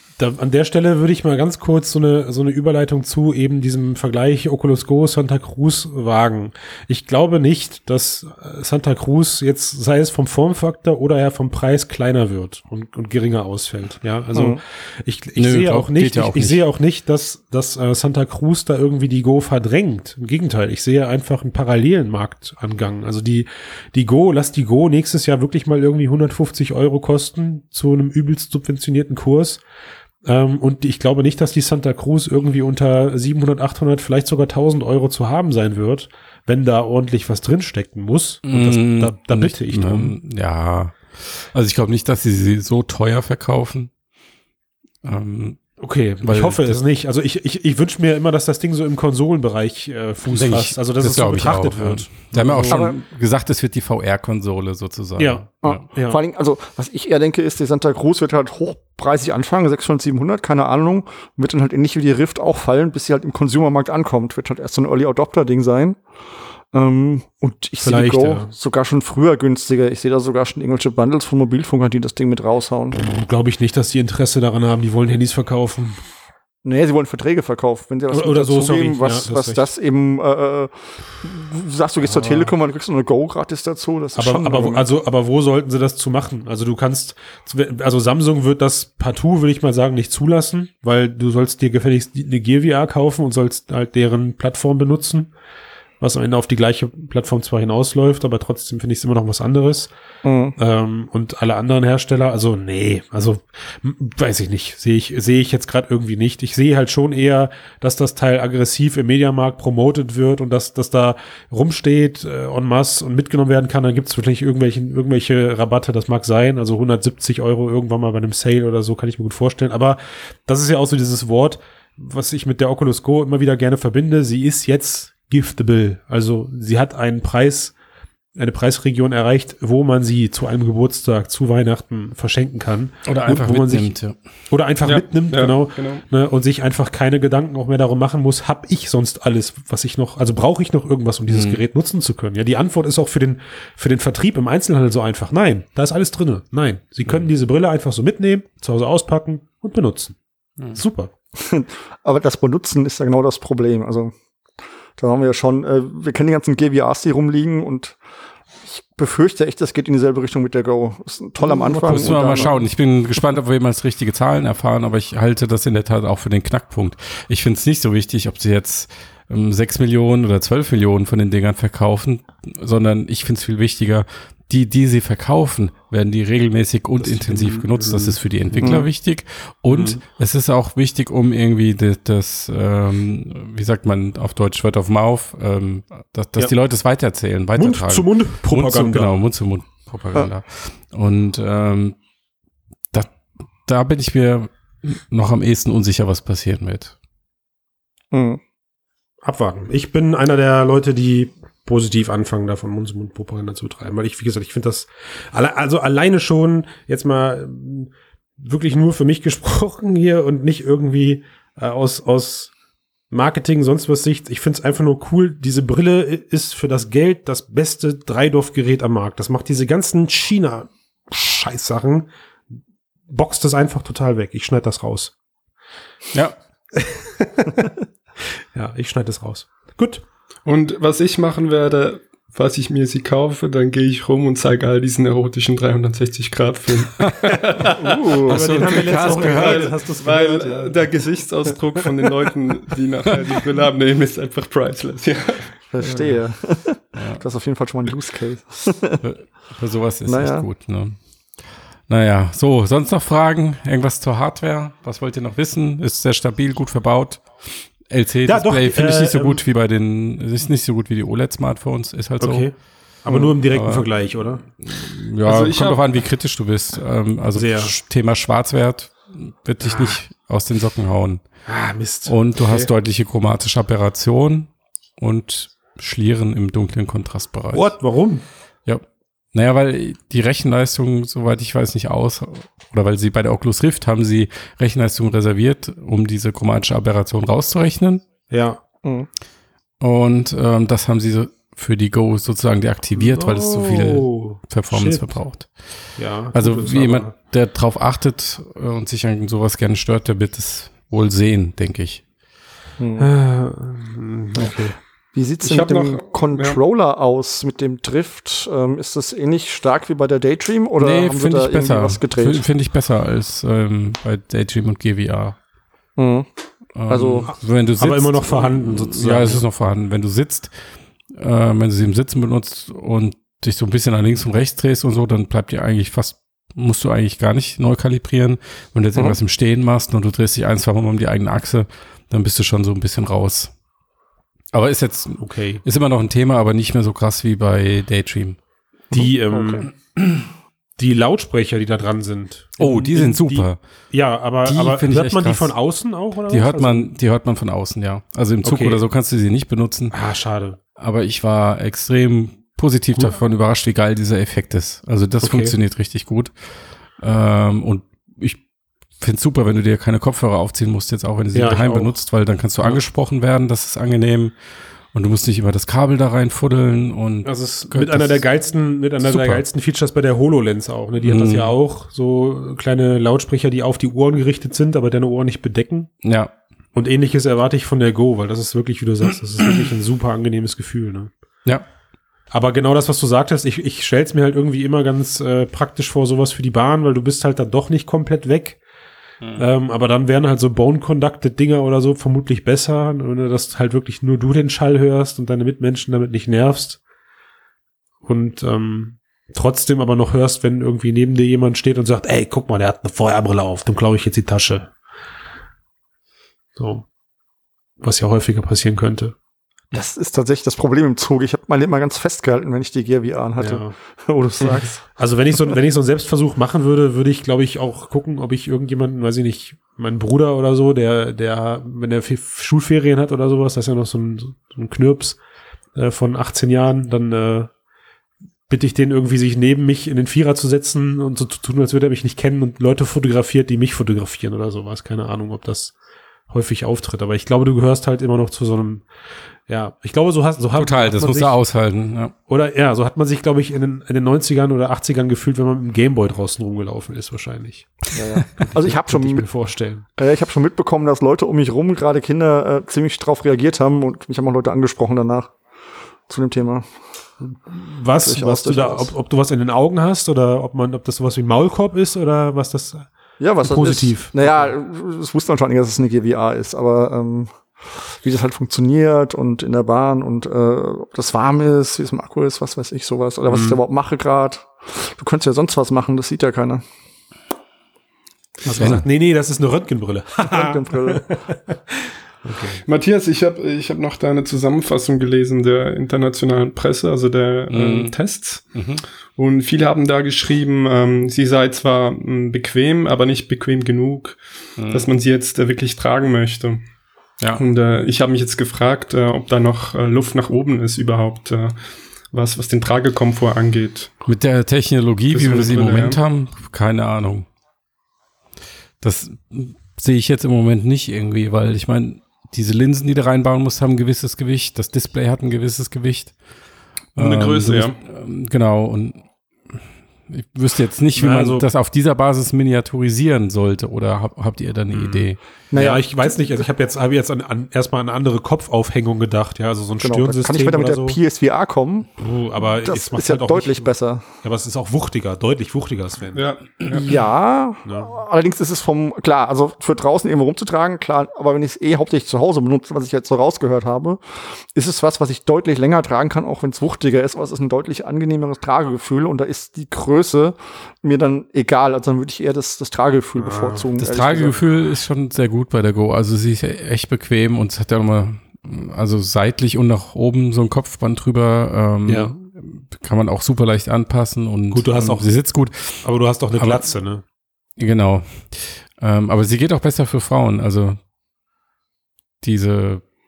Da, an der Stelle würde ich mal ganz kurz so eine, so eine Überleitung zu eben diesem Vergleich Oculus Go Santa Cruz wagen. Ich glaube nicht, dass äh, Santa Cruz jetzt, sei es vom Formfaktor oder ja vom Preis kleiner wird und, und geringer ausfällt. Ja, also Mhm. ich, ich Nö, sehe auch nicht, ja ich, auch ich nicht. sehe auch nicht, dass, dass äh, Santa Cruz da irgendwie die Go verdrängt. Im Gegenteil, ich sehe einfach einen parallelen Marktangang. Also die, die Go, lass die Go nächstes Jahr wirklich mal irgendwie 150 Euro kosten zu einem übelst subventionierten Kurs. Ähm, und ich glaube nicht, dass die Santa Cruz irgendwie unter 700, 800, vielleicht sogar 1000 Euro zu haben sein wird, wenn da ordentlich was drinstecken muss. Und das, Mm, da, da bitte ich drum. ähm, Ja. Also ich glaube nicht, dass sie sie so teuer verkaufen. Ähm, Okay, Weil ich hoffe das- es nicht. Also ich, ich, ich wünsche mir immer, dass das Ding so im Konsolenbereich äh, Fuß fasst. ich, Also dass das es so betrachtet auch, ja. wird. Sie haben ja auch schon Aber- gesagt, es wird die VR-Konsole sozusagen. Ja. Ah, Ja. Vor allen Dingen, also, was ich eher denke, ist, die Santa Cruz wird halt hochpreisig anfangen, 600, 700, keine Ahnung, wird dann halt ähnlich wie die Rift auch fallen, bis sie halt im Consumermarkt ankommt. Wird halt erst so ein Early Adopter-Ding sein. Ähm, und ich sehe Go ja. sogar schon früher günstiger. Ich sehe da sogar schon irgendwelche Bundles von Mobilfunkern, die das Ding mit raushauen. Glaube ich nicht, dass die Interesse daran haben. Die wollen Handys verkaufen. Nee, sie wollen Verträge verkaufen. Wenn sie was Oder- oder so, sorry. Ja, was, du hast was das eben, äh, äh, du sagst, du gehst zur Aber- Telekom und kriegst eine Go gratis dazu. Das Aber, aber, wo, also, aber wo sollten sie das zu machen? Also du kannst, also Samsung wird das partout, würde ich mal sagen, nicht zulassen, weil du sollst dir gefälligst eine Gear VR kaufen und sollst halt deren Plattform benutzen, was am Ende auf die gleiche Plattform zwar hinausläuft, aber trotzdem finde ich es immer noch was anderes. mh. Ähm, und alle anderen Hersteller, also nee, also weiß ich nicht, sehe ich sehe ich jetzt gerade irgendwie nicht. Ich sehe halt schon eher, dass das Teil aggressiv im Mediamarkt promotet wird und dass das da rumsteht äh, en masse und mitgenommen werden kann. Dann gibt es wirklich irgendwelche irgendwelche Rabatte, das mag sein, also 170 Euro irgendwann mal bei einem Sale oder so, kann ich mir gut vorstellen. Aber das ist ja auch so dieses Wort, was ich mit der Oculus Go immer wieder gerne verbinde. Sie ist jetzt giftable, also sie hat einen Preis eine Preisregion erreicht, wo man sie zu einem Geburtstag, zu Weihnachten verschenken kann. Oder Und einfach wo man sich- mitnimmt. ja. Oder einfach Ja, mitnimmt, ja, genau. genau. Ne, und sich einfach keine Gedanken auch mehr darum machen muss, hab ich sonst alles, was ich noch, also brauche ich noch irgendwas, um dieses Mhm. Gerät nutzen zu können? Ja, die Antwort ist auch für den, für den Vertrieb im Einzelhandel so einfach. Nein, da ist alles drinne. Nein, Sie können Mhm. diese Brille einfach so mitnehmen, zu Hause auspacken und benutzen. Mhm. Super. Aber das Benutzen ist ja genau das Problem. Also, da haben wir ja schon, äh, wir kennen die ganzen GVRs, die rumliegen und ich befürchte echt, das geht in dieselbe Richtung mit der Go. Ist toll am Anfang. Müssen wir mal schauen. Ich bin gespannt, ob wir jemals richtige Zahlen erfahren, aber ich halte das in der Tat auch für den Knackpunkt. Ich finde es nicht so wichtig, ob sie jetzt ähm, 6 Millionen oder 12 Millionen von den Dingern verkaufen, sondern ich finde es viel wichtiger, die, die sie verkaufen, werden die regelmäßig und intensiv genutzt. Das ist für die Entwickler Mhm. wichtig. Und es ist auch wichtig, um irgendwie das, das ähm, wie sagt man auf Deutsch, Word of Mouth, ähm, dass, dass Ja. die Leute es weitererzählen, Mund weitertragen. zu Mund Mund zu, Propaganda. genau, Mund zu Mund Propaganda. Und ähm, da, da bin ich mir noch am ehesten unsicher, was passieren wird. Mhm. abwarten. Ich bin einer der Leute, die positiv anfangen, davon Mund zu Mund Propaganda zu betreiben, weil ich, wie gesagt, ich finde das, also alleine schon jetzt mal ähm, wirklich nur für mich gesprochen hier und nicht irgendwie äh, aus, aus Marketing, sonst was Sicht. Ich finde es einfach nur cool. Diese Brille ist für das Geld das beste Dreidorf-Gerät am Markt. Das macht diese ganzen China-Scheißsachen, boxt das einfach total weg. Ich schneide das raus. Ja, Ja, ich schneide das raus. Gut. Und was ich machen werde, falls ich mir sie kaufe, dann gehe ich rum und zeige all diesen erotischen 360-Grad-Film. Uh, Hast du den haben wir den letzte Cast Woche gehört? hast du's Weil gehört, ja. der Gesichtsausdruck von den Leuten, die nachher die Brille abnehmen, ist einfach priceless. Ja. verstehe. Das ist auf jeden Fall schon mal ein Use Case. für, für sowas ist Naja. echt gut. Ne? Naja, so, sonst noch Fragen? Irgendwas zur Hardware? Was wollt ihr noch wissen? Ist sehr stabil, gut verbaut. Ja, doch, LCD-Display finde ich äh, nicht so ähm, gut wie bei den, ist nicht so gut wie die OLED-Smartphones, ist halt Okay. Aber nur im direkten Aber- Vergleich, oder? so. Ja, Also ich kommt doch an, wie kritisch du bist. Ähm, also Sehr. Thema Schwarzwert wird dich nicht aus den Socken hauen. Ah, Mist. Und du Okay. hast deutliche chromatische Aberration und Schlieren im dunklen Kontrastbereich. What? Warum? Ja. Naja, weil die Rechenleistung, soweit ich weiß, nicht aus, oder weil sie bei der Oculus Rift haben sie Rechenleistung reserviert, um diese chromatische Aberration rauszurechnen. Ja. Mhm. Und ähm, das haben sie so für die Go sozusagen deaktiviert, weil es zu viel Oh, Performance shit. verbraucht. Ja. Also wie jemand, der drauf achtet äh, und sich an sowas gerne stört, der wird es wohl sehen, denke ich. Hm. Okay. Wie sieht's Ich denn mit dem noch- Controller aus, mit dem Drift? Ähm, ist das ähnlich stark wie bei der Daydream oder haben sie finde da ich besser. was gedreht? Finde find ich besser als ähm, bei Daydream und GVR. Hm. Ähm, Also- wenn du sitzt, Aber immer noch vorhanden sozusagen. Ja, es ist noch vorhanden. Wenn du sitzt, äh, wenn du sie im Sitzen benutzt und dich so ein bisschen nach links und rechts drehst und so, dann bleibt dir eigentlich fast, musst du eigentlich gar nicht neu kalibrieren. Wenn du jetzt Mhm. irgendwas im Stehen machst und du drehst dich ein, zwei Mal um die eigene Achse, dann bist du schon so ein bisschen raus. Aber ist jetzt, Okay. ist immer noch ein Thema, aber nicht mehr so krass wie bei Daydream. Die, ähm, die Lautsprecher, die da dran sind. Oh, die in- sind super. ja, aber, Die aber hört echt man die von außen auch? Oder Die was? hört man, die hört man von außen, ja. Also im Zug Okay. oder so kannst du sie nicht benutzen. Also, ah, schade. Aber ich war extrem positiv Gut. davon überrascht, wie geil dieser Effekt ist. Also das Okay. funktioniert richtig gut. Ähm, und ich finde super, wenn du dir keine Kopfhörer aufziehen musst, jetzt auch wenn du sie Ja, daheim benutzt, weil dann kannst du angesprochen werden, das ist angenehm. Und du musst nicht immer das Kabel da reinfuddeln und Das ist Gott, mit einer das der ist geilsten, mit einer super. der geilsten Features bei der HoloLens auch. Ne? Die hat das Mhm. ja auch. So kleine Lautsprecher, die auf die Ohren gerichtet sind, aber deine Ohren nicht bedecken. ja, Und ähnliches erwarte ich von der Go, weil das ist wirklich, wie du sagst, das ist wirklich ein super angenehmes Gefühl. Ne? ja, Aber genau das, was du sagtest, ich, ich stell's mir halt irgendwie immer ganz äh, praktisch vor, sowas für die Bahn, weil du bist halt dann doch nicht komplett weg. Ähm, aber dann wären halt so Bone-Conducted Dinger oder so vermutlich besser, dass halt wirklich nur du den Schall hörst und deine Mitmenschen damit nicht nervst. Und ähm, trotzdem aber noch hörst, wenn irgendwie neben dir jemand steht und sagt, ey, guck mal, der hat eine Feuerbrille auf, dem klaue ich jetzt die Tasche. So. Was ja häufiger passieren könnte. Das ist tatsächlich das Problem im Zug. Ich habe mein Leben mal ganz festgehalten, wenn ich die Gear VR hatte, Ja. wo du sagst. Also wenn ich so, wenn ich so einen Selbstversuch machen würde, würde ich, glaube ich, auch gucken, ob ich irgendjemanden, weiß ich nicht, meinen Bruder oder so, der, der, wenn der Fe- Schulferien hat oder sowas, das ist ja noch so ein, so ein Knirps äh, von 18 Jahren, dann äh, bitte ich den irgendwie, sich neben mich in den Vierer zu setzen und so zu tun, als würde er mich nicht kennen und Leute fotografiert, die mich fotografieren oder sowas. Keine Ahnung, ob das häufig auftritt. Aber ich glaube, du gehörst halt immer noch zu so einem, ja, ich glaube, so hast, so hat, total, hat das man musst sich- du aushalten. Ja. oder ja, so hat man sich, glaube ich, in den, in den 90ern oder 80ern gefühlt, wenn man mit dem Gameboy draußen rumgelaufen ist, wahrscheinlich. Ja, ja. Also ich habe schon, ich mir vorstellen. äh, ich habe schon mitbekommen, dass Leute um mich rum, gerade Kinder, äh, ziemlich drauf reagiert haben und mich haben auch Leute angesprochen danach zu dem Thema. Was, Durchaus, was du da, ob, ob du was in den Augen hast oder ob man, ob das sowas wie Maulkorb ist oder was das. Ja, was das Positiv. ist. Naja, es wusste man schon, dass es eine GVR ist, aber ähm, wie das halt funktioniert und in der Bahn und äh, ob das warm ist, wie es im Akku ist, was weiß ich, sowas. Oder was Mhm. ich da überhaupt mache gerade. Du könntest ja sonst was machen, das sieht ja keiner. Du gesagt, nee, nee, das ist eine Röntgenbrille. Röntgenbrille. Matthias, ich habe ich hab noch deine Zusammenfassung gelesen der internationalen Presse, also der Mhm. ähm, Tests. Mhm. Und viele haben da geschrieben, ähm, sie sei zwar ähm, bequem, aber nicht bequem genug, Mhm. dass man sie jetzt äh, wirklich tragen möchte. Ja. Und äh, ich habe mich jetzt gefragt, äh, ob da noch äh, Luft nach oben ist überhaupt, äh, was, was den Tragekomfort angeht. Mit der Technologie, Das wie ist wir sie im Moment ja. haben, keine Ahnung. Das sehe ich jetzt im Moment nicht irgendwie, weil ich meine, diese Linsen, die du reinbauen musst, haben ein gewisses Gewicht. Das Display hat ein gewisses Gewicht. Eine Größe, du ja. musst, ähm, genau. Und ich wüsste jetzt nicht, wie Na, man also- das auf dieser Basis miniaturisieren sollte. Oder hab, habt ihr da eine Idee? Naja, Naja, ich weiß nicht, also ich habe jetzt, hab jetzt an, an, erstmal an eine andere Kopfaufhängung gedacht, ja, also so ein genau, da kann Stirnsystem ich weiter mit der so. PSVR kommen. Uh, aber Das ist ja halt auch deutlich nicht, besser. Ja, aber es ist auch wuchtiger, deutlich wuchtiger, Sven. Ja, ja. Ja, Ja. allerdings ist es vom, klar, also für draußen irgendwo rumzutragen, klar, aber wenn ich es eh hauptsächlich zu Hause benutze, was ich jetzt so rausgehört habe, ist es was, was ich deutlich länger tragen kann, auch wenn es wuchtiger ist, aber es ist ein deutlich angenehmeres Tragegefühl und da ist die Größe mir dann egal, also dann würde ich eher das, das Tragegefühl bevorzugen. Das Tragegefühl ist schon sehr gut bei der Go. Also sie ist echt bequem und hat ja nochmal, also seitlich und nach oben so ein Kopfband drüber. Ähm, Ja. Kann man auch super leicht anpassen und Gut, du hast ähm, auch- sie sitzt gut. Aber du hast doch eine Aber- Glatze, ne? Genau. Ähm, aber sie geht auch besser für Frauen. Also diese.